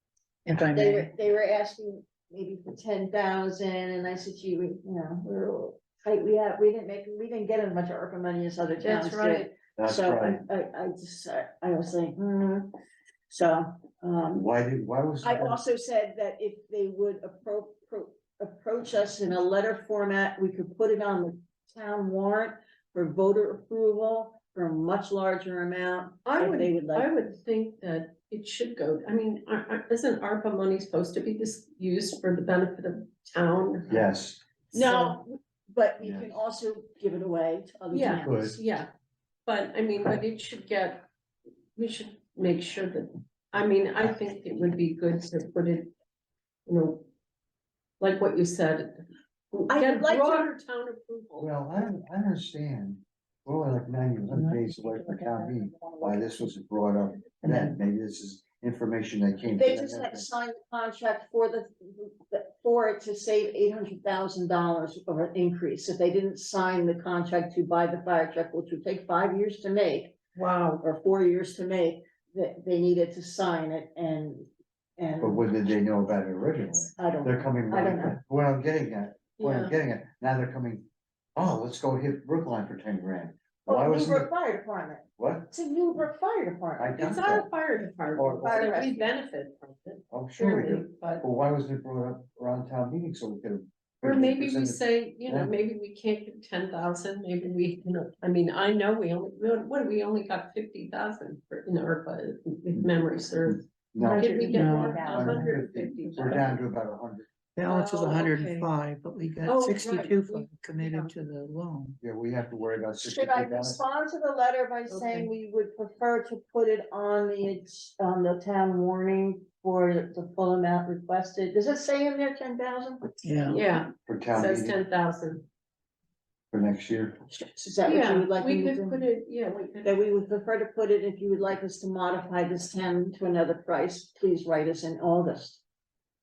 If They I may, were, they were asking maybe for ten thousand, and I said, gee, we, you know, we're, like, we had, we didn't make, we didn't get as much ARPA money as other towns That's did. right. That's So I, right. I, I just, I I was like, hmm, so, um, Why did, why was? I that? also said that if they would appro- pro- approach us in a letter format, we could put it on the town warrant for voter approval for a much larger amount. I if would, They would I like, would think that it should go, I mean, are- are- isn't ARPA money supposed to be this used for the benefit of town? Yes, no, but we can Yeah. also give it away to other Yeah. towns. good. So, Yeah, but I mean, but it should get, we should make sure that, I mean, I think it would be good to put it, you know, like what you said. I get would like to- Broader town approval. Well, I don't, I understand. We're only like ninety Mm-hmm. one days away from uh, town meeting, why this wasn't brought up and then Mm-hmm. then, maybe this is information that came. to They them just had after. to sign the contract for the, the- for it to save eight hundred thousand dollars of an increase. If they didn't sign the contract to buy the fire truck, which would take five years to make, Wow. or four years to make, that they needed to sign it and, But and when did they know about it originally? I don't. They're coming, I don't right- what I'm getting at, what Yeah, I'm getting at, now they're coming, oh, let's go hit Brookline for ten grand. Why Oh, Well, wasn't, Newburgh it- Oh, Fire Department, what? it's a Newburgh Fire Department. I it's doubt our that, fire department, Fire that we rescue. benefit from it, I'm Oh, sure we surely, do, but, but why wasn't it brought up around town meeting so we could? or maybe we presented- say, you know, Yeah. maybe we can't do ten thousand, maybe we, you know, I mean, I know we only, what, what, we only got fifty thousand for, in ARPA, if Mm-hmm. memory serves. No, Did we get No. more? A hundred and 150. fifty we're thousand. down to about a hundred, balance is Oh, hundred okay. and five, but we Oh, got right, sixty-two we- yeah. committed to the loan. yeah, we have to worry about sixty-two Should I thousand. respond to the letter by Okay. saying we would prefer to put it on the, ag- on the town warning for the full amount requested? Does it say in there ten thousand? Yeah, Yeah, For town says meeting ten thousand. for next year, Is that what you would like? We me to could do? put it, yeah, we could. That we would prefer to put it, if you would like us to modify this ten to another price, please write us in August.